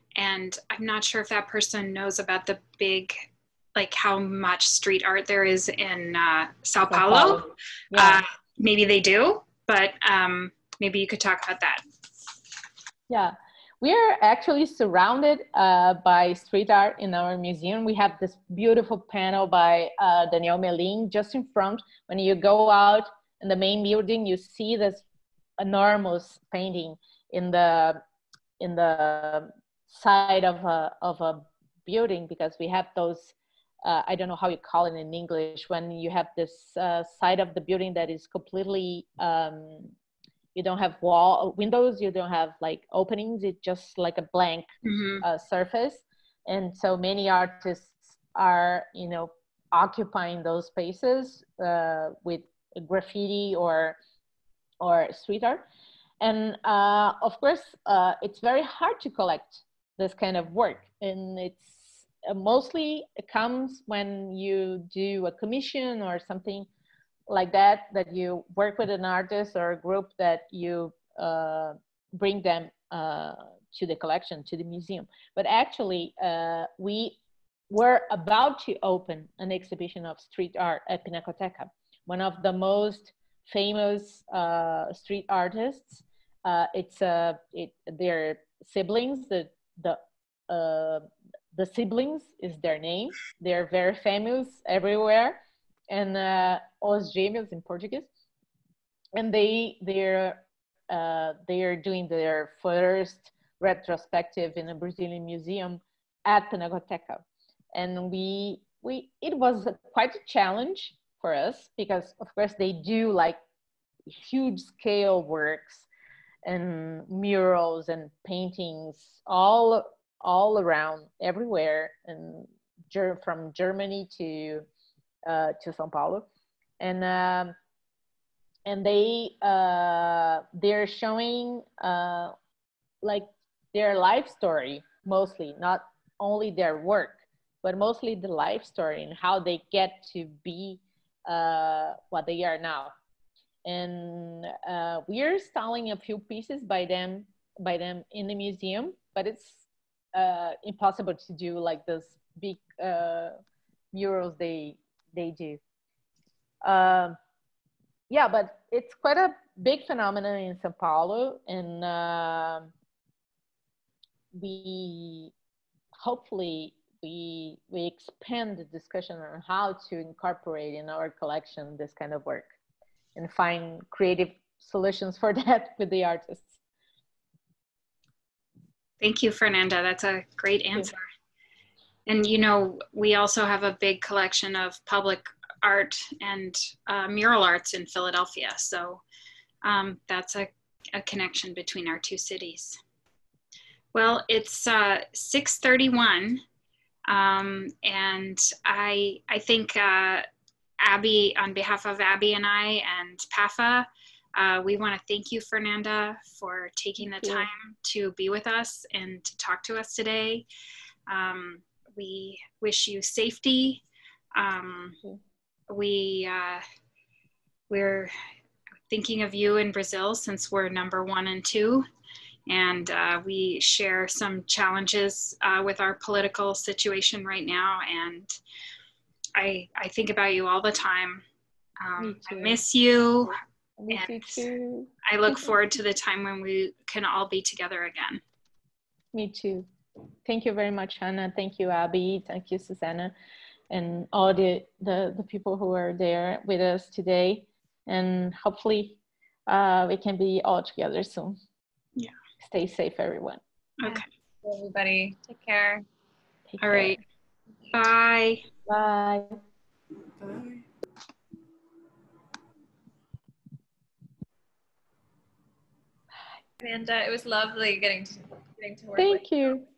And I'm not sure if that person knows about the big, like how much street art there is in uh, Sao, Sao Paulo. Paulo. Yeah. Uh, maybe they do, but um, maybe you could talk about that. Yeah, we are actually surrounded uh, by street art in our museum. We have this beautiful panel by uh, Daniel Melim just in front. When you go out in the main building, you see this enormous painting in the in the side of a of a building because we have those. Uh, I don't know how you call it in English when you have this uh, side of the building that is completely um, you don't have wall windows you don't have like openings it's just like a blank mm-hmm. uh, surface. And so many artists are you know occupying those spaces uh, with graffiti or or street art. And uh, of course uh, it's very hard to collect this kind of work. And it's mostly it comes when you do a commission or something like that that you work with an artist or a group that you uh, bring them uh, to the collection to the museum. But actually uh, we were about to open an exhibition of street art at pinacoteca. One of the most famous uh, street artists uh, it's uh, it, their siblings the the uh, the siblings is their name. They're very famous everywhere. And uh, Os Gêmeos in Portuguese, and they they're uh, they are doing their first retrospective in a Brazilian museum at Pinacoteca, and we we it was a, quite a challenge for us because of course they do like huge scale works and murals and paintings all all around everywhere and from Germany to uh, to São Paulo, and um, and they uh, they're showing uh, like their life story mostly, not only their work, but mostly the life story and how they get to be uh, what they are now. And uh, we're installing a few pieces by them by them in the museum, but it's uh, impossible to do like this big uh, murals they they do. Um, yeah, but it's quite a big phenomenon in Sao Paulo, and uh, we hopefully we we expand the discussion on how to incorporate in our collection this kind of work and find creative solutions for that with the artists. Thank you, Fernanda. That's a great answer. And you know, we also have a big collection of public art and uh, mural arts in Philadelphia. So um, that's a, a, connection between our two cities. Well, it's uh, 631 um, and I, I think uh, Abby, on behalf of Abby and I and PAFA, uh, we want to thank you, Fernanda, for taking the time to be with us and to talk to us today. Um, we wish you safety. Um, we uh, we're thinking of you in Brazil since we're number one and two, and uh, we share some challenges uh, with our political situation right now. And I I think about you all the time. Um, I miss you. Me too. I look forward to the time when we can all be together again. Me too. Thank you very much, Hannah. Thank you, Abby. Thank you, Susanna, and all the, the, the people who are there with us today. And hopefully uh, we can be all together soon. Yeah. Stay safe, everyone. Okay. Everybody, take care. Take All care. right. Bye. Bye. Bye. Amanda, it was lovely getting to, getting to work with Thank you.